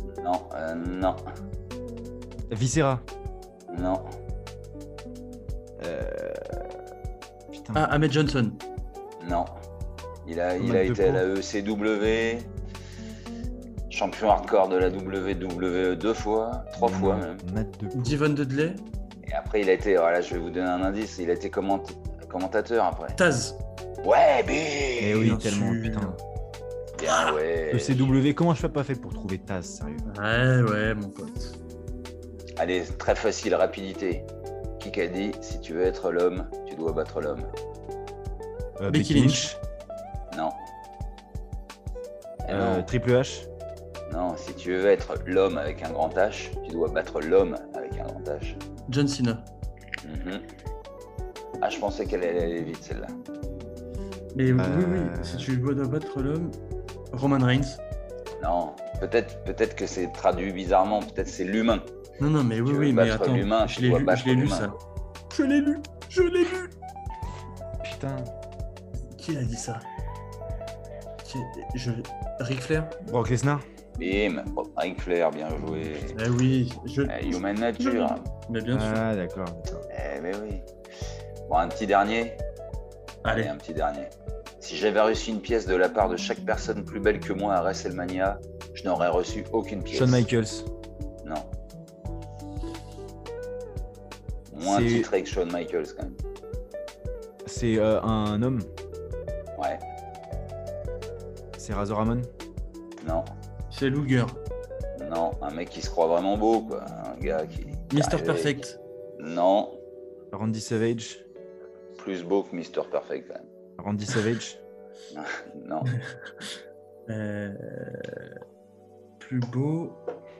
Non, euh, non, Viscera. non, Euh, Putain. Ah, Ahmed Johnson. Non. Il a, il Matt a été à Dupont. la ECW, champion hardcore de la WWE deux fois, trois fois même. Matt de... Devon Dudley. Et après, il a été, voilà, je vais vous donner un indice, il a été comment- commentateur après. Taz. Ouais, Eh mais E oui, Bien tellement, sûr. putain. Bien, ouais. Euh, ECW, comment je fais pas fait pour trouver Taz, sérieux Ouais, ouais, mon pote. Allez, très facile, rapidité. Qui a dit, si tu veux être l'homme, tu dois battre l'homme. Euh, Becky Lynch. Non. Eh Euh, non. Triple H. non, si tu veux être l'homme avec un grand H, tu dois battre l'homme avec un grand H. John Cena. Mhm. Ah, je pensais qu'elle allait aller vite celle-là. Mais oui, oui, Euh. oui, si tu veux battre l'homme, Roman Reigns. Non, peut-être peut-être que c'est traduit bizarrement, peut-être c'est l'humain. Non, non, mais oui, veux oui, mais battre attends, l'humain, tu je l'ai dois lu, battre je l'ai lu l'humain. ça. Je l'ai lu, je l'ai lu. Putain. Qui a dit ça Qui- Je... Ric Flair Brock Lesnar. Bim, oh, Ric Flair, bien joué. Eh oui, je... Eh, human Nature. Mais bien sûr. Ah, d'accord. d'accord. Eh, mais oui. Bon, un petit dernier. Allez, un petit dernier. Si j'avais reçu une pièce de la part de chaque personne plus belle que moi à WrestleMania, je n'aurais reçu aucune pièce. Shawn Michaels. Non. Moins C'est- titré que Shawn Michaels quand même. C'est euh, un homme. Ouais, C'est Razor Ramon. non. c'est Luger. Non, un mec qui se croit vraiment beau, quoi. Un gars qui. qui Mister arrive avec- Perfect. Non, Randy Savage. plus beau que Mister Perfect, quand même. Randy Savage. Non, Euh... Plus beau.